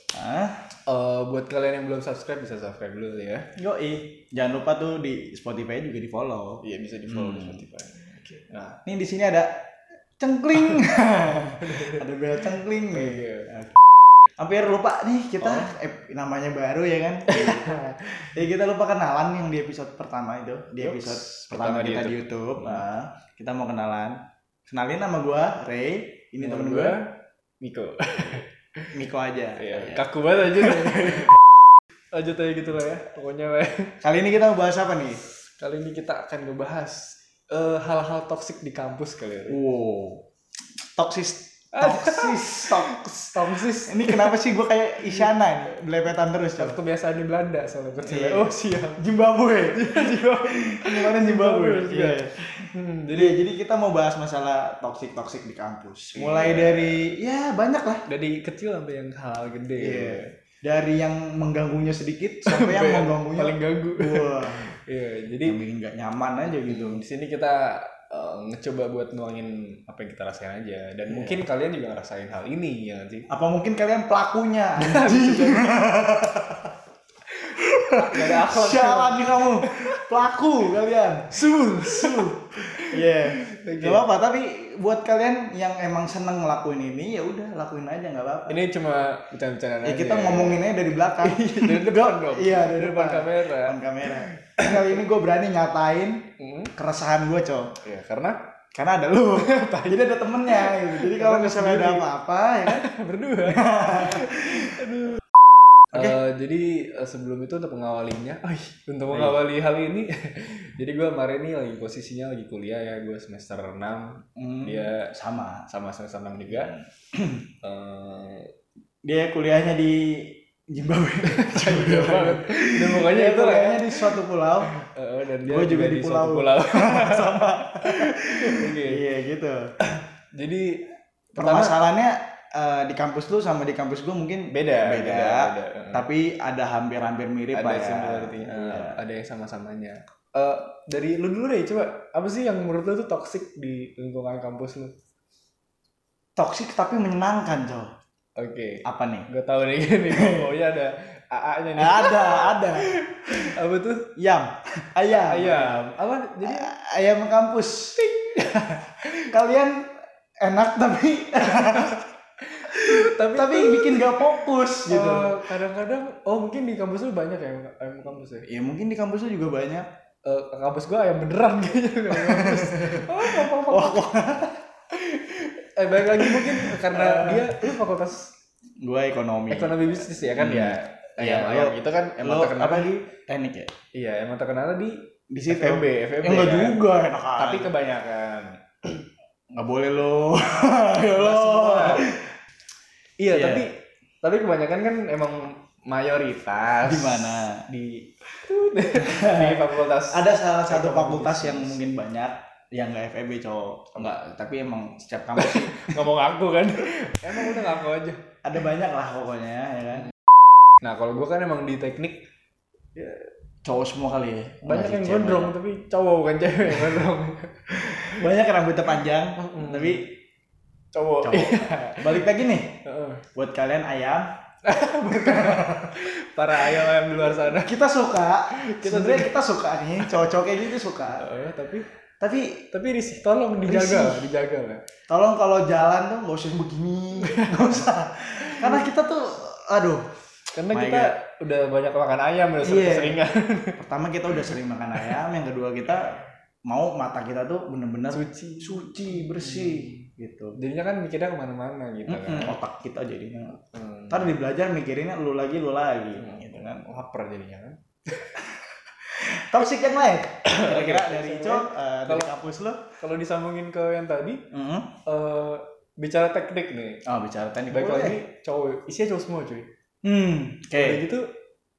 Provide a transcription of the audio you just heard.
Ah, Eh, buat kalian yang belum subscribe bisa subscribe dulu ya. yo Jangan lupa tuh di Spotify juga di follow. Iya, bisa di-follow di Spotify. Oke. Nah, Nih di sini ada cengkling. ada bel cengkling nih. iya. Hampir lupa nih kita Oh. eh, namanya baru ya kan. ya kita lupa kenalan yang di episode pertama itu, di Yups, episode pertama di pertama, Hmm. kita di YouTube. Nah, kita mau kenalan. Kenalin nama gua Ray. Ini temen gua, gua Miko. Miko aja. Iya, Ya. kaku banget aja. Lanjut aja gitu lah ya. Pokoknya lah. ya. Kali ini kita mau bahas apa nih? Kali ini kita akan ngebahas eh, hal-hal toksik di kampus kali ya. Wow. Toksis. Toksis. Toks. Toksis Ini kenapa sih gue kayak Isyana nih? Belepetan terus. Kan Coba. kebiasaan di Belanda soalnya kecil. Iya. Oh siap. Zimbabwe. Gimana Zimbabwe? Zimbabwe, Iya. Hmm, Jadi ya, jadi kita mau bahas masalah toksik-toksik di kampus. Mulai Iya. dari ya banyak lah. dari kecil sampai yang hal gede. Iya. Dari yang mengganggunya sedikit sampai yang Sampai yang mengganggunya paling ganggu. Wah. Iya, jadi Yang bikin gak nyaman aja gitu. di sini kita eh, ngecoba buat nuangin apa yang kita rasain aja dan Iya. mungkin kalian juga ngerasain hal ini ya nanti. Apa mungkin kalian pelakunya? Gak ada akhlak. Sialan nih kamu. Pelaku kalian. Sul, sul. Iya. Oke. Gak apa-apa, tapi buat kalian yang emang seneng ngelakuin ini ya udah lakuin aja nggak apa-apa. Ini cuma bercanda-bercanda Ya aja. kita ngomonginnya dari belakang. iya, dari depan dong. Iya, dari dari depan depan. kamera. Depan kamera. Kali ini gue berani nyatain Hmm. keresahan gue, Cok. Iya, karena Karena ada lu. Jadi ada temennya gitu. Jadi kalau misalnya ada apa-apa ya kan. berdua. Oke. Eh, jadi eh, sebelum itu untuk mengawalinya, Oi, untuk mengawali hal ini, jadi gue kemarin ini lagi posisinya lagi kuliah ya, gue semester 6 Hmm, dia sama. sama semester 6 juga. Hmm. Eh, Dia kuliahnya di Zimbabwe. Jauh banget. Dan pokoknya Dia itu lah. ya. kuliahnya di suatu pulau. Eh, dan dia Gua juga, di, suatu pulau. sama. Oke. Iya gitu. Jadi pertama Permasalahannya eh, di kampus lu sama di kampus gue mungkin beda, beda, ya. beda. tapi ada hampir-hampir mirip ada lah ya. similarity, eh, Iya. ada yang sama-samanya. Eh, dari lu dulu deh coba apa sih yang menurut lu tuh toxic di lingkungan kampus lu? Toxic tapi menyenangkan, Cok. Oke. Apa nih? Gue tahu nih gini, pokoknya ada AA-nya nih. ada, ada. Apa tuh? Yam. Ayam. Ayam. Apa? Jadi A- Ayam kampus. Kalian enak tapi tapi tapi bikin gak fokus gitu. eh, kadang-kadang oh mungkin di kampus lu banyak ya ayam kampus ya. Ya mungkin di kampus lu juga banyak. Eh, kampus gua ayam beneran kayaknya nggak ayam kampus. Oh, apa apa. Eh balik lagi mungkin karena dia lu fakultas Gue ekonomi. ekonomi bisnis ya kan Hmm. ya. Iya, Ayam, lo- ayam itu kan emang lo terkenal apa? di Teknik ya? iya emang terkenal di Di situ. FMB, FMB. Ya, enggak kan. juga enak aja. Tapi kebanyakan. nggak boleh lo. ya Nggak lo. semua. Iya, Iya. tapi tapi kebanyakan kan emang mayoritas Di mana? di di fakultas ada salah satu Ekonomi fakultas bisnis. yang mungkin banyak yang nggak FEB cowok enggak tapi emang setiap kampus sih ngomong aku kan emang udah ngaku aja ada banyak lah pokoknya ya kan nah kalau gue kan emang di teknik cowok semua kali ya banyak Masih yang cewek. gondrong tapi cowok bukan cewek yang gondrong banyak yang rambutnya panjang Mm-mm. tapi cowok, Iya. Cowok. balik lagi nih Heeh. buat kalian ayam para ayam ayam di luar sana kita suka Kita sebenarnya kita suka nih cowok-cowok kayak gitu suka Heeh, tapi tapi tapi risih tolong dijaga lah, dijaga lah tolong kalau jalan tuh nggak usah yang begini nggak usah karena kita tuh aduh karena My kita udah banyak makan ayam udah Iya. seringan pertama kita udah sering makan ayam yang kedua kita mau mata kita tuh bener-bener suci suci bersih gitu jadinya kan mikirnya kemana-mana gitu kan Mm-mm, otak kita jadinya Hmm. ntar di belajar mikirinnya lu lagi lu lagi gitu kan lapar jadinya kan toxic yang lain kira-kira Toxic dari itu yang dari Kalau- kampus lu kalau disambungin ke yang tadi Mm-mm. eh bicara teknik nih oh bicara teknik baik boleh. lagi cowok isinya cowok semua cuy hmm oke Kayak gitu